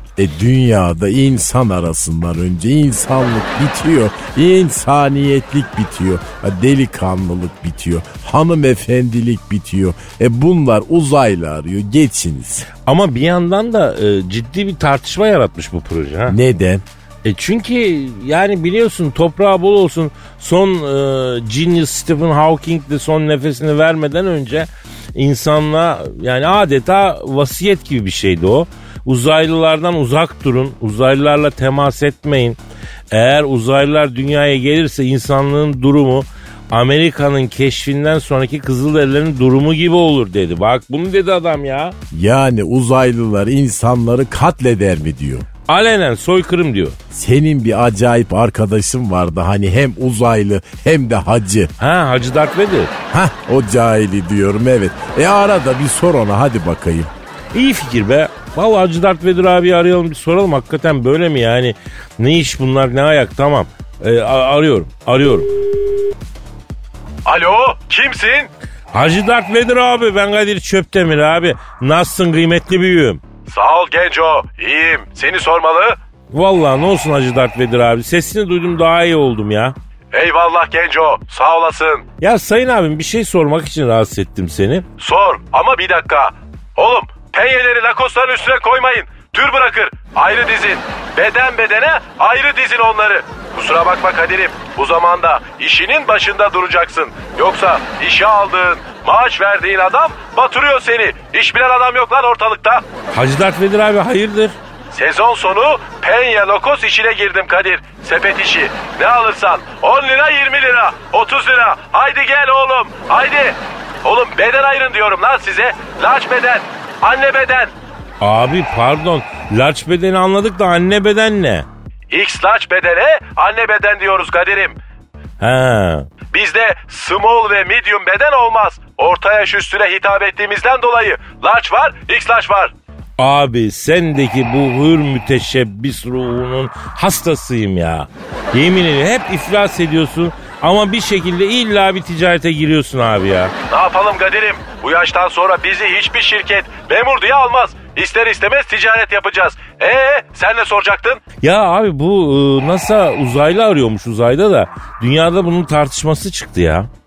E dünyada insan arasından önce insanlık bitiyor. insaniyetlik bitiyor. ha, Delikanlılık bitiyor. Hanımefendilik bitiyor. E bunlar uzaylı arıyor. Geçiniz. Ama bir yandan da e, ciddi bir tartışma yaratmış bu proje. Ha? Neden? E çünkü yani biliyorsun toprağı bol olsun son e, genius Stephen Hawking de son nefesini vermeden önce insanla yani adeta vasiyet gibi bir şeydi o. Uzaylılardan uzak durun, uzaylılarla temas etmeyin. Eğer uzaylılar dünyaya gelirse insanlığın durumu Amerika'nın keşfinden sonraki Kızılderililerin durumu gibi olur dedi. Bak bunu dedi adam ya. Yani uzaylılar insanları katleder mi diyor. Alenen soykırım diyor. Senin bir acayip arkadaşın vardı hani hem uzaylı hem de hacı. Ha Hacı Dert Vedir. Hah o cahili diyorum evet. E arada bir sor ona hadi bakayım. İyi fikir be. Vallahi Hacı Dert Vedir abi arayalım bir soralım. Hakikaten böyle mi yani? Ne iş bunlar ne ayak tamam. Ee, a- arıyorum arıyorum. Alo kimsin? Hacı Dert Vedir abi ben Kadir Çöptemir abi. Nasılsın kıymetli büyüğüm? Sağ ol Genco. İyiyim. Seni sormalı. Vallahi ne olsun Hacı Dert Vedir abi. Sesini duydum daha iyi oldum ya. Eyvallah Genco. Sağ olasın. Ya sayın abim bir şey sormak için rahatsız ettim seni. Sor ama bir dakika. Oğlum penyeleri lakosların üstüne koymayın. Tür bırakır. Ayrı dizin. Beden bedene ayrı dizin onları. Kusura bakma Kadir'im. Bu zamanda işinin başında duracaksın. Yoksa işe aldığın, maaş verdiğin adam batırıyor seni. İş bilen adam yok lan ortalıkta. Hacı Dert Vedir abi hayırdır? Sezon sonu Penya Lokos işine girdim Kadir. Sepet işi. Ne alırsan 10 lira 20 lira 30 lira. Haydi gel oğlum haydi. Oğlum beden ayırın diyorum lan size. Laç beden. Anne beden. Abi pardon larç bedeni anladık da anne beden ne? X laç bedene anne beden diyoruz Kadir'im. Ha Bizde small ve medium beden olmaz. Orta yaş üstüne hitap ettiğimizden dolayı large var, X large var. Abi sendeki bu hür müteşebbis ruhunun hastasıyım ya. Yemin ederim hep iflas ediyorsun ama bir şekilde illa bir ticarete giriyorsun abi ya. Ne yapalım Kadir'im? Bu yaştan sonra bizi hiçbir şirket memur diye almaz. İster istemez ticaret yapacağız. Ee sen ne soracaktın? Ya abi bu e, NASA uzaylı arıyormuş uzayda da dünyada bunun tartışması çıktı ya.